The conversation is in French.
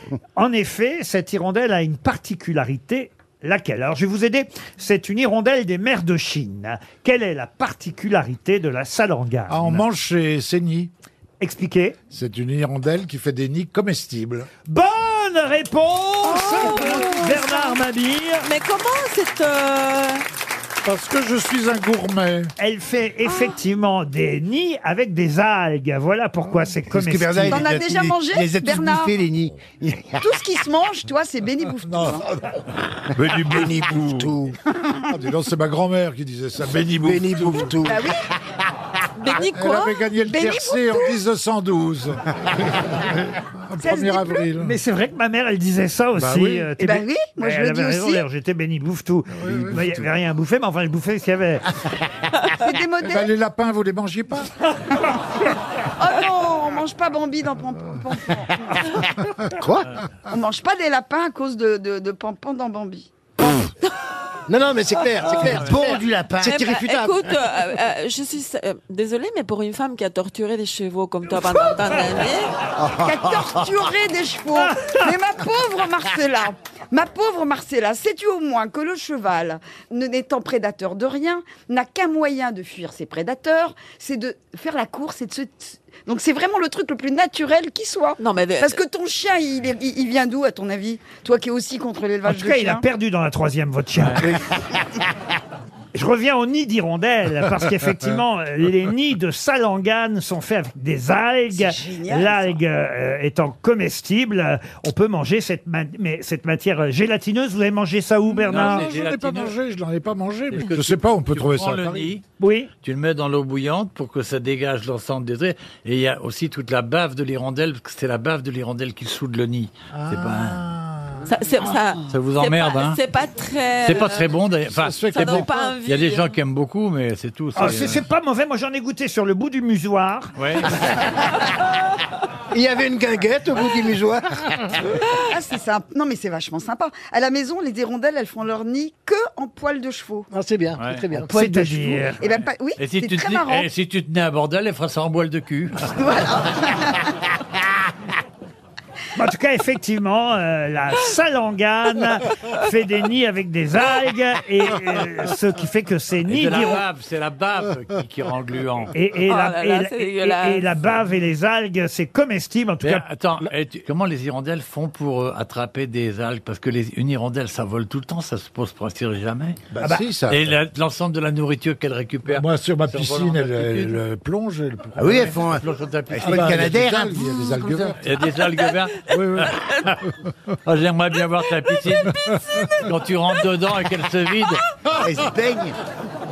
En effet, cette hirondelle a une particularité Laquelle Alors, je vais vous aider. C'est une hirondelle des mers de Chine. Quelle est la particularité de la salangane Ah, on mange chez Seigny. Expliquez. C'est une hirondelle qui fait des nids comestibles. Bonne réponse Bernard Mabille. Mais comment cette... euh, Parce que je suis un gourmet. Elle fait effectivement des nids avec des algues. Voilà pourquoi c'est que comestible. Bernard, il T'en as les- déjà il les- mangé, il les a tous Bernard bouffés, les nids. Tout ce qui se mange, toi, c'est béni bouffe Béni bouffe tout. Ah, dis donc, c'est ma grand-mère qui disait ça. Béni bouffe Béni tout. bouffe tout. Bah oui. Béni Ah, Elle quoi avait gagné le Béni tiercé en 1912. Ah, Au 1er avril. Mais c'est vrai que ma mère, elle disait ça aussi. Bah oui. euh, Eh ben t'es- oui, moi, Mais je elle le avait dis raison, aussi. Ah d'ailleurs, J'étais béni bouffe tout. Il n'y avait rien à bouffer, mais enfin, je bouffais ce qu'il y avait. C'est démodé. Eh ben, les lapins, vous les mangez pas Oh non, on mange pas Bambi dans Pompon. Quoi On mange pas des lapins à cause de, de, de Pompon dans Bambi. Non, non, mais c'est clair, c'est clair. c'est clair. Eh C'est ben, irréfutable. écoute, euh, euh, je suis euh, désolée, mais pour une femme qui a torturé des chevaux comme toi pendant tant d'années, Qui a torturé des chevaux. Mais ma pauvre Marcella, ma pauvre Marcella, sais-tu au moins que le cheval, ne n'étant prédateur de rien, n'a qu'un moyen de fuir ses prédateurs, c'est de faire la course et de se... Donc c'est vraiment le truc le plus naturel qui soit. Non mais euh, parce que ton chien, il, est- il- il vient d'où à ton avis Toi qui es aussi contre En l'élevage de tout cas, il a chiens. perdu dans la troisième, votre chien. Je reviens au nid d'hirondelle, parce qu'effectivement, les nids de salangane sont faits avec des algues. génial, L'algue euh, étant comestible, euh, on peut manger cette, ma- mais cette matière gélatineuse. Vous avez mangé ça où, Bernard Ah, Non, je n'en ai pas mangé, je n'en ai pas mangé. mais que je tu- sais pas, on peut tu trouver prends ça. à le Paris. nid, Oui. Tu le mets dans l'eau bouillante pour que ça dégage l'ensemble des traits. Et il y a aussi toute la bave de l'hirondelle, parce que c'est la bave de l'hirondelle qui soude le nid. Ah. C'est pas un- ça, c'est- ça, Ça vous c'est emmerde, pas- hein C'est pas très. C'est pas très bon d'ailleurs. Enfin, fait c'est que ça bon. donne pas envie, Il y a des hein. gens qui aiment beaucoup, mais c'est tout. Ah, c'est- euh, c'est c'est pas mauvais, moi j'en ai goûté sur le bout du musoir. Ouais. Il y avait une guinguette au bout du musoir. Ah, c'est sympa. Non, mais c'est vachement sympa. À la maison, les hirondelles, elles font leur nid que en poils de chevaux. Ah, c'est bien, Ouais. c'est très bien. C'est-à-dire. Et ben, pas- oui, Et si, c'est tu te très dis- marrant. et si tu tenais à bordel, elle ferait ça en boile de cul. En tout cas, effectivement, euh, la salangane fait des nids avec des algues, et euh, ce qui fait que ces Et nids de la d'hirondelle. bave, c'est la bave qui, qui rend gluant. Et, et Oh la, là et là, la- c'est et- dégueulasse. et la bave et les algues, c'est comestible en tout Mais cas. attends, et tu- comment les hirondelles font pour euh, attraper des algues Parce que les, une hirondelle, ça vole tout le temps, ça se pose presque jamais. Bah, si, ça. Et la- l'ensemble de la nourriture qu'elle récupère. Moi, sur ma C'est en piscine, volant elle, d'altitude. elle plonge. Elle... bah, Ah oui, elles font. Elle plonge dans ta piscine. Ah, bah, font le il y a des Canadair, algues, il y a des algues vertes. Il y a des algues vertes. Ah, J'aimerais bien voir ta piscine. Quand tu rentres dedans et qu'elle se vide. Ah, Elles Ah, se baignent.